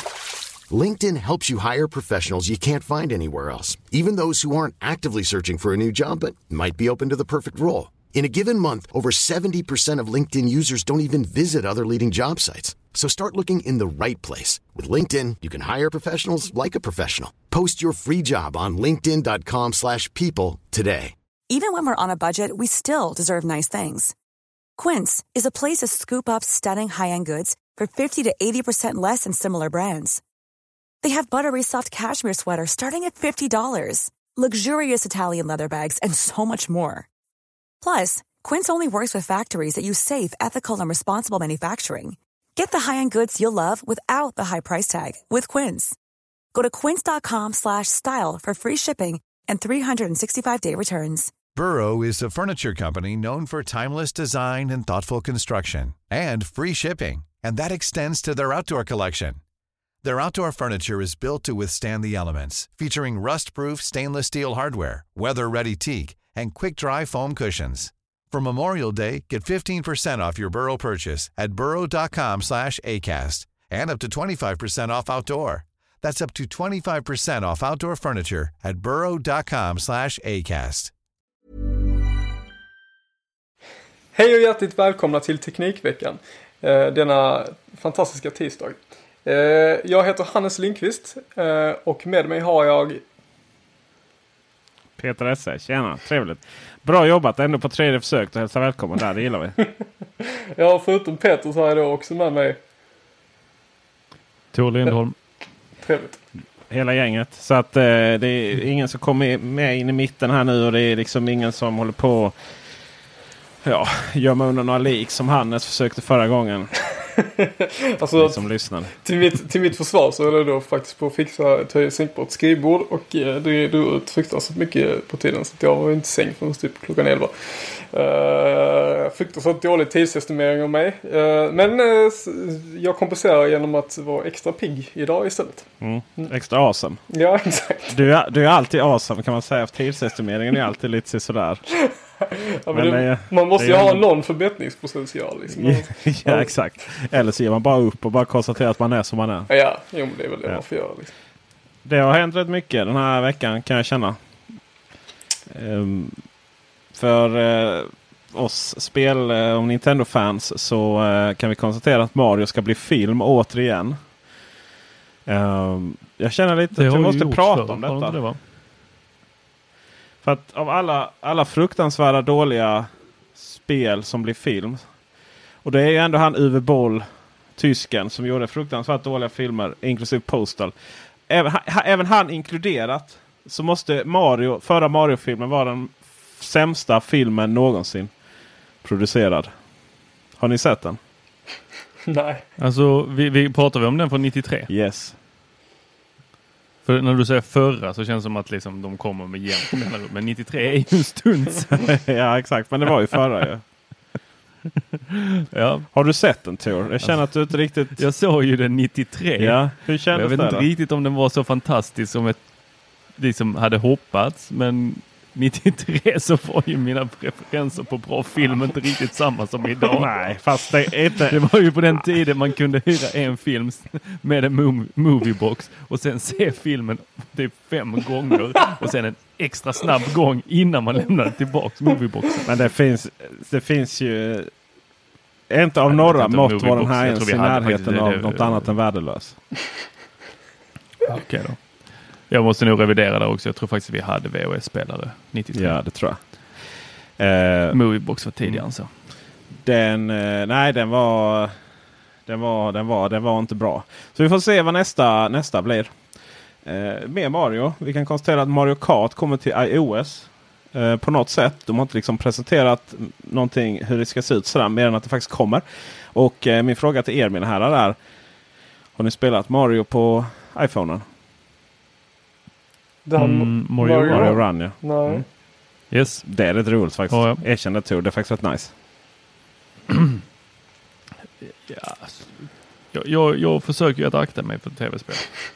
LinkedIn helps you hire professionals you can't find anywhere else, even those who aren't actively searching for a new job but might be open to the perfect role. In a given month, over 70% of LinkedIn users don't even visit other leading job sites. So start looking in the right place. With LinkedIn, you can hire professionals like a professional. Post your free job on linkedin.com slash people today. Even when we're on a budget, we still deserve nice things. Quince is a place to scoop up stunning high-end goods for 50 to 80% less than similar brands. They have buttery soft cashmere sweaters starting at $50, luxurious Italian leather bags, and so much more. Plus, Quince only works with factories that use safe, ethical, and responsible manufacturing. Get the high-end goods you'll love without the high price tag with Quince. Go to quince.com slash style for free shipping and 365-day returns. Burrow is a furniture company known for timeless design and thoughtful construction and free shipping, and that extends to their outdoor collection. Their outdoor furniture is built to withstand the elements, featuring rust-proof stainless steel hardware, weather-ready teak, and quick-dry foam cushions. For Memorial Day, get 15% off your Burrow purchase at burrow.com slash ACAST and up to 25% off outdoor. That's up to 25% off outdoor furniture at burrow.com slash ACAST. Hej och hjärtligt välkomna till Teknikveckan. Eh, denna fantastiska tisdag. Eh, jag heter Hannes Lindqvist eh, och med mig har jag Peter Esse, tjena, trevligt. Bra jobbat ändå på tredje försöket och hälsa välkommen där, det gillar vi. Ja, förutom Peter så har jag då också med mig Tor Lindholm. Trevligt. Hela gänget. Så att eh, det är ingen som kommer med in i mitten här nu och det är liksom ingen som håller på Ja, gömma undan några lik som Hannes försökte förra gången. alltså, som lyssnar. Till mitt, till mitt försvar så är det då faktiskt på att fixa ett sänkbart skrivbord. Och eh, det drog ut fruktansvärt mycket på tiden. Så att jag var inte sänkt förrän typ klockan 11. Uh, fruktansvärt dålig tidsestimering av mig. Uh, men uh, jag kompenserar genom att vara extra pigg idag istället. Mm. Extra awesome. Ja, exakt. Du är, du är alltid awesome kan man säga. Tidsestimeringen är alltid lite sådär. Ja, men men det, man måste ju ha någon förbättringspotential. Liksom. ja, exakt. Eller så ger man bara upp och bara konstaterar att man är som man är. Ja, jo, men det är väl det ja. man får göra. Liksom. Det har hänt rätt mycket den här veckan kan jag känna. Um, för uh, oss spel uh, och Nintendo-fans så uh, kan vi konstatera att Mario ska bli film återigen. Um, jag känner lite att vi måste prata för. om detta. Det för att av alla, alla fruktansvärda dåliga spel som blir film. Och det är ju ändå han Uwe Boll, tysken, som gjorde fruktansvärt dåliga filmer, inklusive Postal. Även, även han inkluderat så måste Mario, förra Mario-filmen vara den sämsta filmen någonsin producerad. Har ni sett den? Nej. Alltså, vi, vi pratar vi om den från 93? Yes. För när du säger förra så känns det som att liksom de kommer med jämnt mellanrum. Men 93 är ju en stund Ja exakt, men det var ju förra ju. ja. Har du sett den Tor? Jag känner att du inte riktigt... Jag såg ju den 93. Ja. Hur kändes Jag vet det inte då? riktigt om den var så fantastisk som ett, liksom hade hoppats. Men 93 så var ju mina preferenser på bra film inte riktigt samma som idag. Nej, fast det är inte... Det var ju på den tiden man kunde hyra en film med en moviebox och sen se filmen typ fem gånger och sen en extra snabb gång innan man lämnade tillbaks movieboxen. Men det finns, det finns ju inte av några mått var den här ens i närheten av något annat än värdelös. Okej okay då. Jag måste nog revidera där också. Jag tror faktiskt vi hade VHS-spelare 93. Ja, det tror jag. Uh, Moviebox var tidigare mm. så. Den, uh, nej den var, den var, den var, den var inte bra. Så vi får se vad nästa, nästa blir. Uh, med Mario. Vi kan konstatera att Mario Kart kommer till iOS. Uh, på något sätt. De har inte liksom presenterat någonting hur det ska se ut sådär. Mer än att det faktiskt kommer. Och min fråga till er mina herrar är. Har ni spelat Mario på iPhonen? Mm, Mario, Mario, Mario Run ja. Nej. Mm. Yes. Det är rätt roligt faktiskt. Oh, ja. Erkänn det Tor. Det är faktiskt rätt nice. ja, jag, jag, jag försöker ju att akta mig för tv-spel.